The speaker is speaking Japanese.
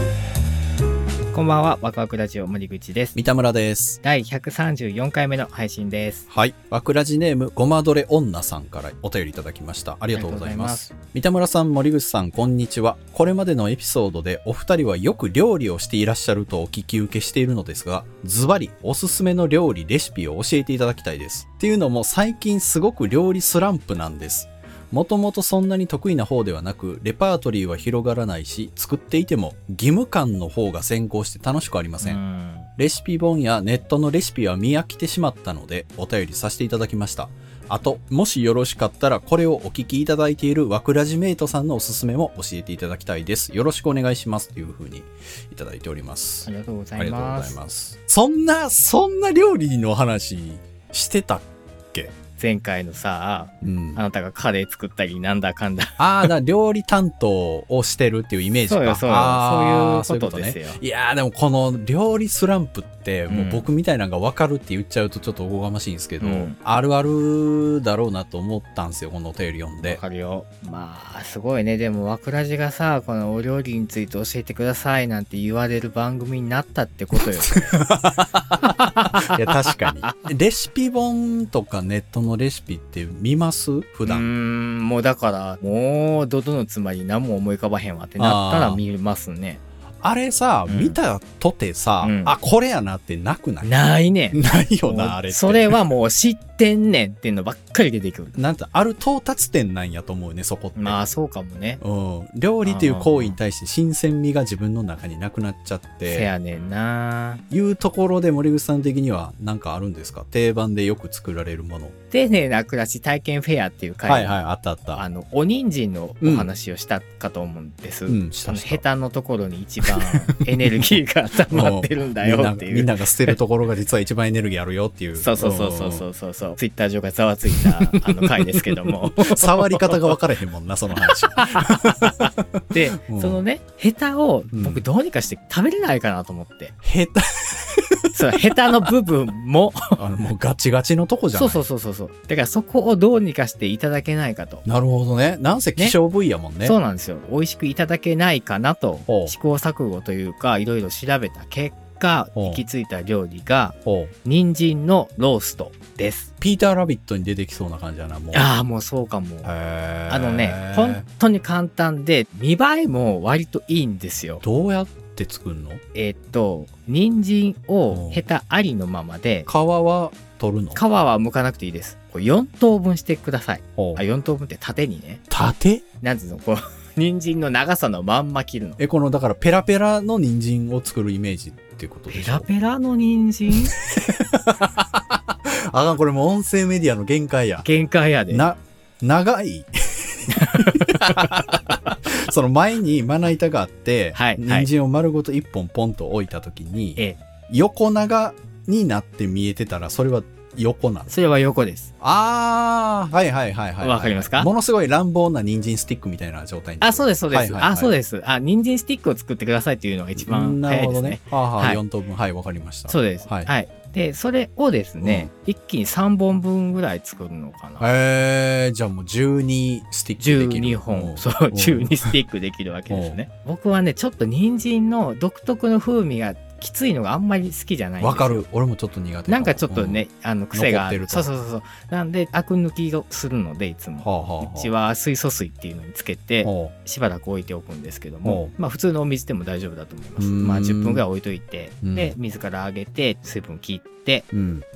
こんばんは、ワクワクラジオ森口です。三田村です。第134回目の配信です。はい。わくらじネーム、ごまどれ女さんからお便りいただきました。ありがとうございます。三田村さん、森口さん、こんにちは。これまでのエピソードでお二人はよく料理をしていらっしゃるとお聞き受けしているのですが、ズバリおすすめの料理、レシピを教えていただきたいです。っていうのも最近すごく料理スランプなんです。もともとそんなに得意な方ではなく、レパートリーは広がらないし、作っていても義務感の方が先行して楽しくありません。うんレシピ本やネットのレシピは見飽きてしまったのでお便りさせていただきました。あと、もしよろしかったらこれをお聞きいただいているワクラジメイトさんのおすすめも教えていただきたいです。よろしくお願いします。というふうにいただいております。ありがとうござあいりがとうまございす。ます。そんな、そんな料理の話してた前回のさ、うんあ。なたがカレー作ったり、なんだかんだ。 ああ、だから料理担当をしてるっていうイメージか。そうよそうよあーそういうことですよそういうことねいやーでもこの料理スランプって、もう僕みたいなのが分かるって言っちゃうとちょっとおこがましいんですけど、うんあるあるだろうなと思ったんですよ、このお便り読んわで。かるよ。まあ、すごいね。でも、ワクラジがさ、このお料理について教えてくださいなんて言われる番組になったってことよ。いや、確か に。レシピ本とかネットのレシピって見ます普うー段。ん、もうだから、もう、どどのつまり何も思い浮かばへんわってなったら見ますね。あれさ、うん見たとてさ、うんあ、これやなってなくないないねん。ないよもうな、あれって。それはもう知ってんねんっていうのばっかり出て くる。なんて、ある到達点なんやと思うね、そこって。まあ、そうかもね。うん、料理という行為に対して新鮮味が自分の中になくなっちゃっせてやねんな。いうところで森口さん的には何かあるんですか定番でよく作られるもの丁寧な暮らし体験フェアっていう会はいではいあったあったあのお人参のお話をしたかと思うんです、うんしそたのしたヘタのところに一番 エネルギーが溜まってるんだみんよなってみいんうなが捨てるところが実は一番エネルギーあるよっていうそうそうそうそううそんうそうそうツイッター上がざわついたあの回ですけども触り方が分からへんもんなそ の話で、 うんそのねヘタをう僕んどうにかして食べれないかなと思って、下手そのヘタの部分もあのもうガチガチのとこじゃそなういそうそうそうそうだからそこをどうにかしていただけないかとなるほどねなんせ希少部位やもんねそうなんですよ美味しくいただけないかなとほう試行錯誤というかいろいろ調べた結果ほう行き着いた料理がほう人参のローストですピーター・ラビットに出てきそうな感じやなもうああもうそうかもへーあのね本当に簡単で見栄えも割といいんですよどうやって作るのえーっと人参うをんヘタありのままで皮は取るの皮は剥かなくていいですこれ4等分してくださいほあう4等分って縦にね縦なんつうの こう人参の長さのまんま切るのえこのだからペラペラの人参を作るイメージっていうことでペしょラペラの人参あかんこれもう音声メディアの限界や限界やでな長 いその前にまな板があって、はいはい人参を丸ごと一本ポンと置いた時に、ええ横長になって見えてたらそれは横なのそれは横ですあーはいはいはいはいはいわかりますかものすごい乱暴な人参スティックみたいな状態にあ、そうです、そうです。はいはいはいあ、そうです。あ、人参スティックを作ってくださいっていうのが一番な早るいほでどすねね。はあはあはい4等分はいわかりましたそうです。ははいい、で、それをですね、一気に3本分ぐらい作るのかな。へえじゃあもう12スティックできる12本、そう、 12 12スティックできるわけですね。僕はね、ちょっと人参の独特の風味がきついのがあんまり好きじゃないんですよわか。る俺もちょっと苦手なんかちょっとね、あの癖がある残ってるとそうそうそうそうなんでアク抜きをするのでいつうんはもあはあはうあちは水素水っていうのにつけてはあしばらく置いておくんですけどおうも、まあ、普通のお水でも大丈夫だと思います、うーんまあ、10分ぐらい置いといて、うんで水からあげて水分切ってうん